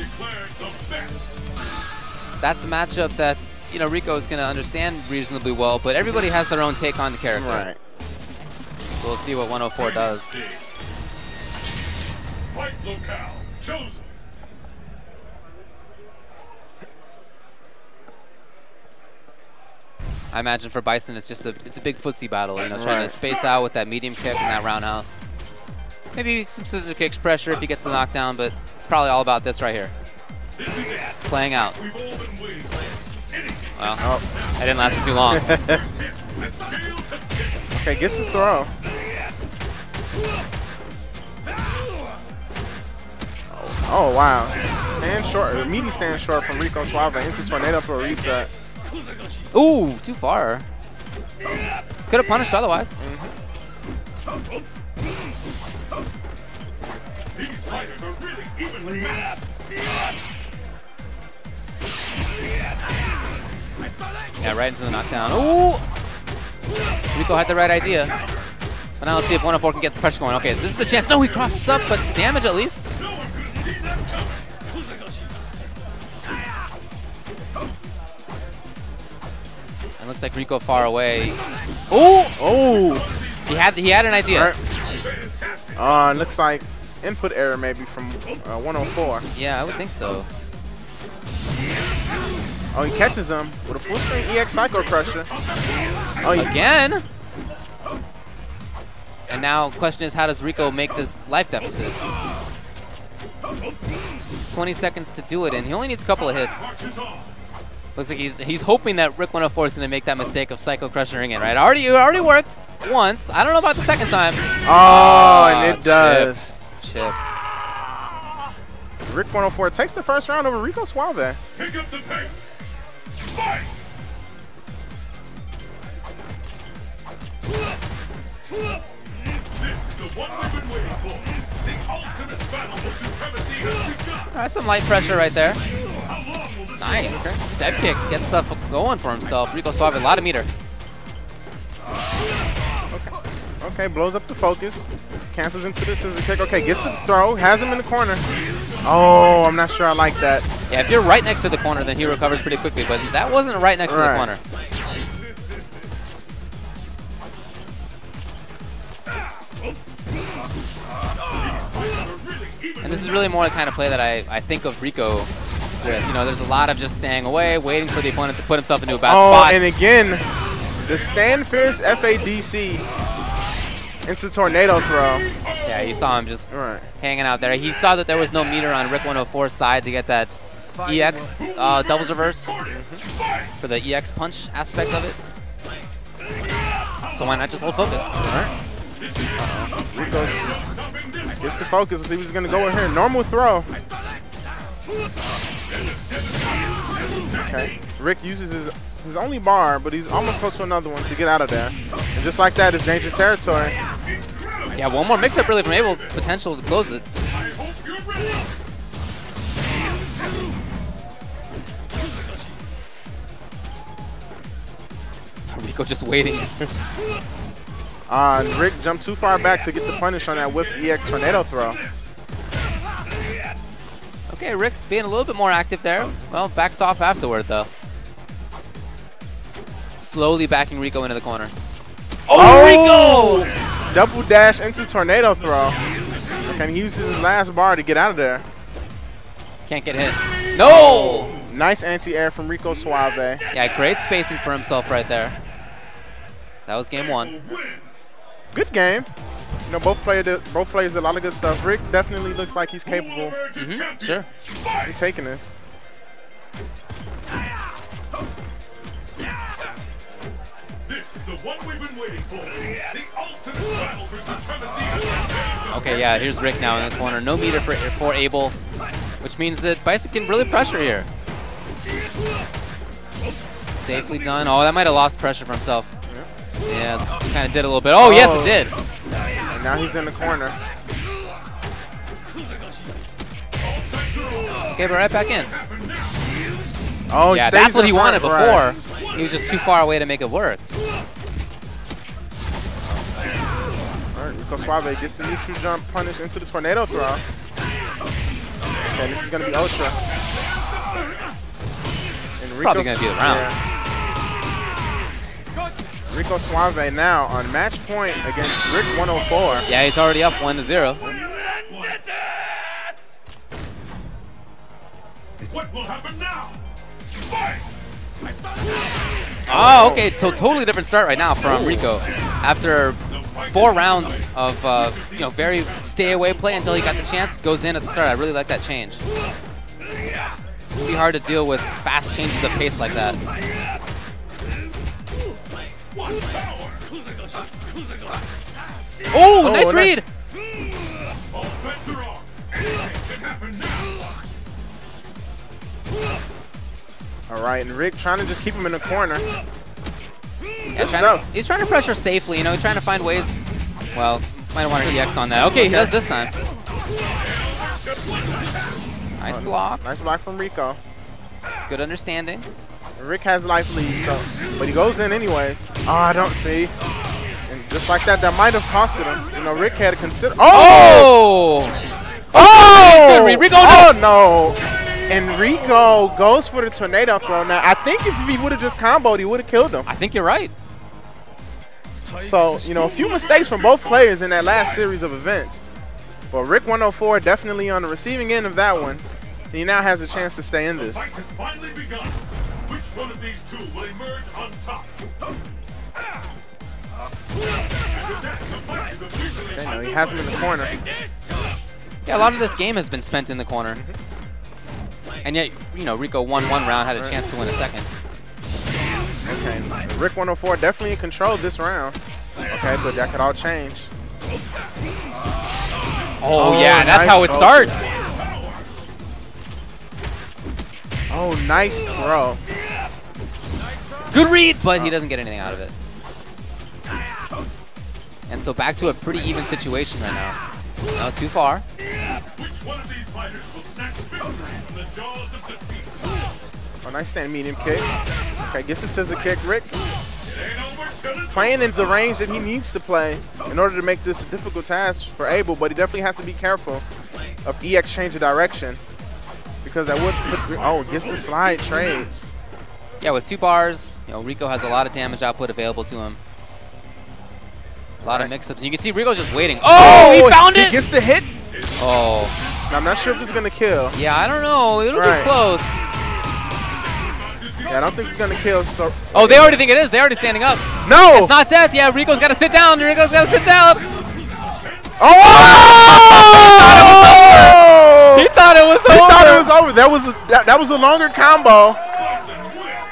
That's a matchup that, you know, Rico is going to understand reasonably well, but everybody has their own take on the character. Right. So we'll see what 104 does. Fight locale chosen. I imagine for Bison, it's just a it's a big footsie battle. You know, trying Right. to space out with that medium kick and that roundhouse. Maybe some scissor kicks pressure if he gets the knockdown, but it's probably all about this right here. Playing out. We've all been waiting for. Well, Oh, that didn't last for too long. okay, gets the throw. Oh, oh, wow. Stand short, immediately stand short from Rico Suave into tornado throw reset. Ooh, too far. Could have punished otherwise. Yeah, right into the knockdown. Ooh! Rico had the right idea. But now let's see if 104 can get the pressure going. Okay, this is the chance. No, he crosses up, but damage at least. And looks like Rico far away. Ooh! Oh, He had he had an idea. right. Uh, looks like input error maybe from uh, 104. Yeah, I would think so. Oh, he catches him with a full screen EX Psycho Crusher. Oh, Again? And now question is how does Rico make this life deficit? 20 seconds to do it, and he only needs a couple of hits. Looks like he's he's hoping that Rick 104 is going to make that mistake of Psycho Crushing in, right? Already, it already worked once. I don't know about the second time. oh, and Ah, it does. Chip. Rick 104 takes the first round over Rico Suave. Pick up the pace. Fight. This is the one we've been waiting for. The ultimate battle for supremacy has begun. All right, some light pressure right there. How long Nice. Step kick. Gets stuff going for himself. Rico Suave, a lot of meter. Okay, blows up the focus. Cancels into the scissor kick. Okay, gets the throw. Has him in the corner. Oh, I'm not sure I like that. Yeah, if you're right next to the corner, then he recovers pretty quickly. But that wasn't right next to the Right. corner. And this is really more the kind of play that I, I think of Rico with. You know, there's a lot of just staying away, waiting for the opponent to put himself into a bad Oh, spot. and again, the Stand Fierce FADC into tornado throw. yeah, you saw him just right. hanging out there. He saw that there was no meter on Rick 104's side to get that EX uh, Devil's Reverse for the EX punch aspect of it. So why not just hold focus? Rico gets the focus. Let's see he's going to go in here. Normal throw. Okay. Rick uses his, his only bar, but he's almost close to another one to get out of there. And just like that, it's danger territory. Yeah, one more mix-up really from Abel's potential to close it. I hope you're ready. Rico just waiting. Uh, Rick jumped too far back to get the punish on that whip EX tornado throw. Okay, Rick being a little bit more active there. Well, backs off afterward, though. Slowly backing Rico into the corner. Oh, Rico! Double dash into tornado throw. Okay, and he uses his last bar to get out of there. Can't get hit. No! Nice anti-air from Rico Suave. Yeah, great spacing for himself right there. That was game one. Good game. You know, both players did, both players did a lot of good stuff. Rick definitely looks like he's capable Mhm, champion. sure. of taking this. One we've been waiting for. The ultimate battle for supremacy. Okay, yeah, here's Rick now in the corner. No meter for, for Abel, which means that Bison can really pressure here. Safely done. Oh, that might have lost pressure for himself. Yeah, kind of did a little bit. Oh, yes, Oh. it did. And now he's in the corner. Gave it right back in. Oh, yeah, that's what he wanted before. He was just too far away to make it work. All right, Rico Suave gets the neutral jump punish into the tornado throw. Okay, this is gonna be Ultra. And Rico, Probably gonna be the round. Yeah. Rico Suave now on match point against Rick 104. Yeah, he's already up 1 to 0. What will happen now? Fight! Oh, okay. So totally different start right now from Rico. After four rounds of uh, you know very stay away play until he got the chance, goes in at the start. I really like that change. It'd be hard to deal with fast changes of pace like that. Oh, Oh, nice read! All bets are off. It can happen now. All right, and Rick trying to just keep him in the corner. Yeah, trying to- he's trying to pressure safely, you know, he's trying to find ways. Well, might want to EX on that. Okay, he does this time. Nice block. Nice block from Rico. Good understanding. Rick has life lead, so but he goes in anyways. Oh, I don't see. And just like that, that might have costed him. You know, Rick had to consider. Oh! Oh! Oh! oh! Read. Rico, oh no! And Rico goes for the tornado throw. Now, I think if he would have just comboed, he would have killed him. I think you're right. So, you know, a few mistakes from both players in that last series of events. But Rick 104 definitely on the receiving end of that one. He now has a chance to stay in this. fight has finally begun. Which one of these two will emerge on top? And with that, the fight is officially Okay, no, he has him in the corner. Yeah, a lot of this game has been spent in the corner. Mm-hmm. And yet, you know, Rico won one round, had a chance to win a second. Okay, Rick 104 definitely in control this round. Okay, but that could all change. Oh, Oh, yeah, that's nice how it starts. Oh, nice throw. Good read, but he doesn't get anything out of it. And so back to a pretty even situation right now. No, too far. Oh, nice stand medium kick. Okay, gets the scissor kick. Rick It ain't over till it's playing in the range that he needs to play in order to make this a difficult task for Abel, but he definitely has to be careful of EX change of direction because that would put, oh, gets the slide trade. Yeah, with two bars, you know, Rico has a lot of damage output available to him. A lot of mix-ups. You can see Rico's just waiting. Oh, he oh, found He it! He gets the hit. Oh, Now, I'm not sure if it's gonna kill. yeah, I don't know. It'll Right. be close. Yeah, I don't think it's gonna kill. So Oh, they already think it is. They're already standing up. no, It's not death. Yeah, Rico's got to sit down. Rico's got to sit down. Oh! He thought it was over. He over. He thought it was over. That was a, that, that was a longer combo.